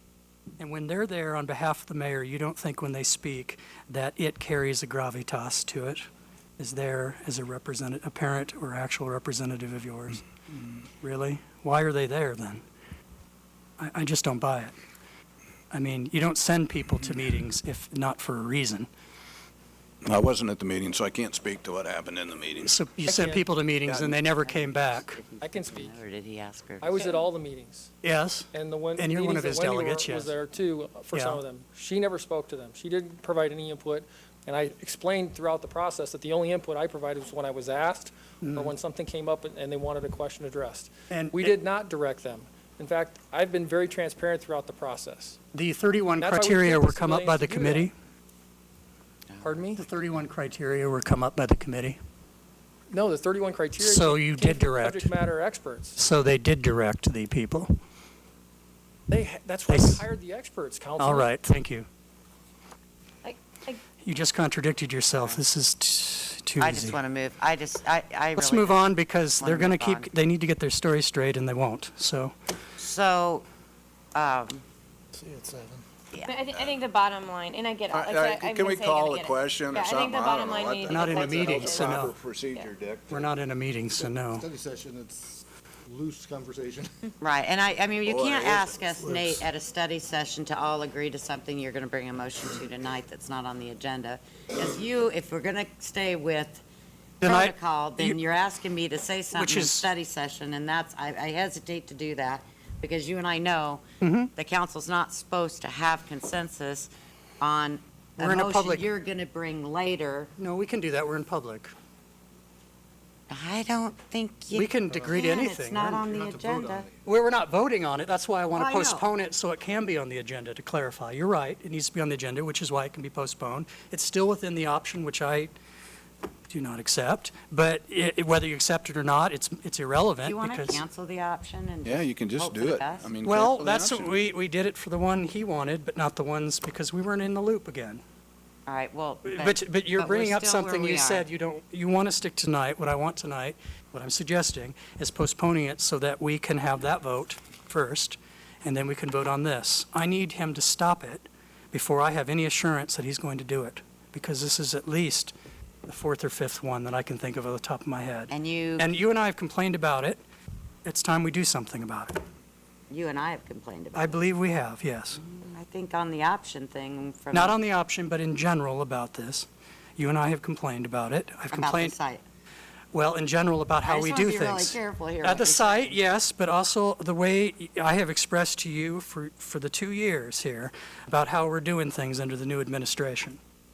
And when they're there on behalf of the mayor, you don't think when they speak that it carries a gravitas to it, is there as a representative, a parent or actual representative of yours? Really? Why are they there then? I, I just don't buy it. I mean, you don't send people to meetings if not for a reason. I wasn't at the meeting, so I can't speak to what happened in the meeting. So you send Okay. people to meetings and they never came back. I can speak. Or did he ask her? I was at all the meetings, Yes? and the one, And you're one meetings of that his Wendy delegates, were- yes. was there too, for some Yeah. of them. She never spoke to them. She didn't provide any input, and I explained throughout the process that the only input I provided was when I was asked, Mm. or when something came up and- and they wanted a question addressed. And- We did not direct them. In fact, I've been very transparent throughout the process. The 31 That's why we criteria give the were come up by civilians the to do that. committee? Pardon me? The 31 criteria were come up by the committee? No, the 31 criteria. So you came did from direct. Subject matter experts. So they did direct the people. They, ha- that's why They we s- hired the experts, Councilman. All right, thank you. I- I- You just contradicted yourself. This is t- too I easy. just want to move, I just, I, I really. Let's move on because wanna they're going to move on. keep, they need to get their story straight and they won't. So So, um, But I, th- I think the bottom line, and I get it. All Like, right, I- I've Can been we saying it, I call get a it. question Yeah, or I think something? the I don't bottom know. line, I we think need to Not get in a that to the meeting, judge. so no. Proper procedure, Dick. we're not in a meeting, so no. Study session, it's loose conversation. right, and I, I mean, you Boy, can't it ask us, Nate, at a study session to all agree to something you're going to bring a motion to tonight that's not on the agenda. Because you, if we're going to stay with Then I- protocol, then you- you're asking me to say something in is- study session, and that's, I, I hesitate to do that, because you and I know Mhm. the council's not supposed to have consensus on We're a in a motion public- you're going to bring later. No, we can do that. We're in public. I don't think you. We can agree to can. It's anything, not right? on the Not to vote on agenda. We're, we're not voting on it. That's why I want Well, to I know. postpone it so it can be on the agenda to clarify. You're right. It needs to be on the agenda, which is why it can be postponed. It's still within the option, which I do not accept, but i i- whether you accept it or not, it's, it's irrelevant Do you want to because. cancel the option and? Yeah, you can just hope for do the it. best? I mean, cancel Well, the that's, what option. we, we did it for the one he wanted, but not the ones, because we weren't in the loop again. All right, well. But, but you're but we're bringing up still where something we you are. said you don't, you want to stick tonight, what I want tonight, what I'm suggesting is postponing it so that we can have that vote first, and then we can vote on this. I need him to stop it before I have any assurance that he's going to do it, because this is at least the fourth or fifth one that I can think of off the top of my head. And you, And you and I have complained about it. It's time we do something about it. you and I have complained about it. I believe we have, yes. I think on the option thing from. Not on the option, but in general about this. You and I have complained about it. I've About the complained, site. well, in general about how we do I just want to things. be really careful here. At what the we say. site, yes, but also the way I have expressed to you for, for the two years here about how we're doing things under the new administration.